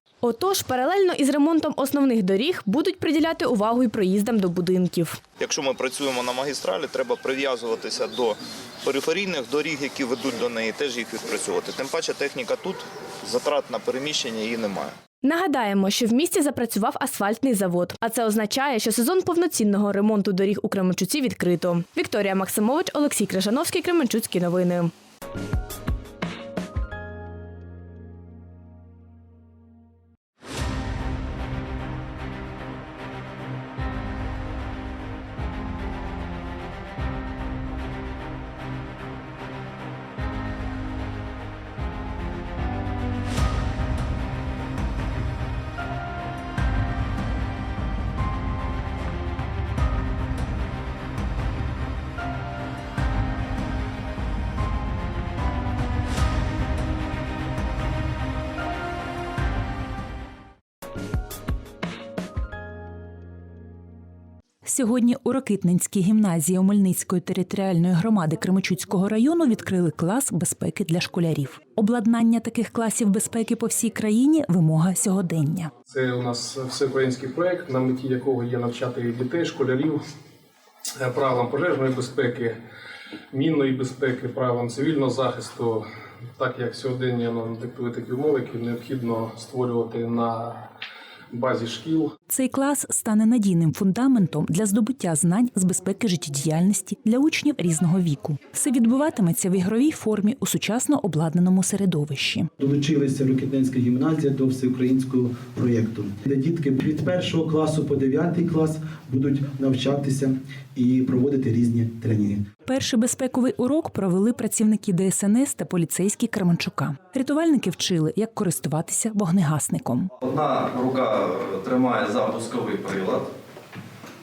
Отож, паралельно із ремонтом основних доріг будуть приділяти увагу і проїздам до будинків. Якщо ми працюємо на магістралі, треба прив'язуватися до периферійних доріг, які ведуть до неї, теж їх відпрацьовувати. Тим паче техніка тут, затрат на переміщення її немає. Нагадаємо, що в місті запрацював асфальтний завод, а це означає, що сезон повноцінного ремонту доріг у Кременчуці відкрито. Вікторія Максимович, Олексій Крижановський, Кременчуцькі новини. Сьогодні у Рокитненській гімназії Омельницької територіальної громади Кременчуцького району відкрили клас безпеки для школярів. Обладнання таких класів безпеки по всій країні вимога сьогодення. Це у нас всеукраїнський проект, на меті якого є навчати дітей, школярів е, правилам пожежної безпеки, мінної безпеки, правилам цивільного захисту. Так як сьогодення нам диктує такі умови, які необхідно створювати на базі шкіл. Цей клас стане надійним фундаментом для здобуття знань з безпеки життєдіяльності для учнів різного віку. Все відбуватиметься в ігровій формі у сучасно обладнаному середовищі. Долучилися Рокітненська гімназія до всеукраїнського проєкту, де дітки від першого класу по дев'ятий клас будуть навчатися і проводити різні тренінги. Перший безпековий урок провели працівники ДСНС та поліцейські Кременчука. Рятувальники вчили, як користуватися вогнегасником. Одна рука тримає за пусковий прилад,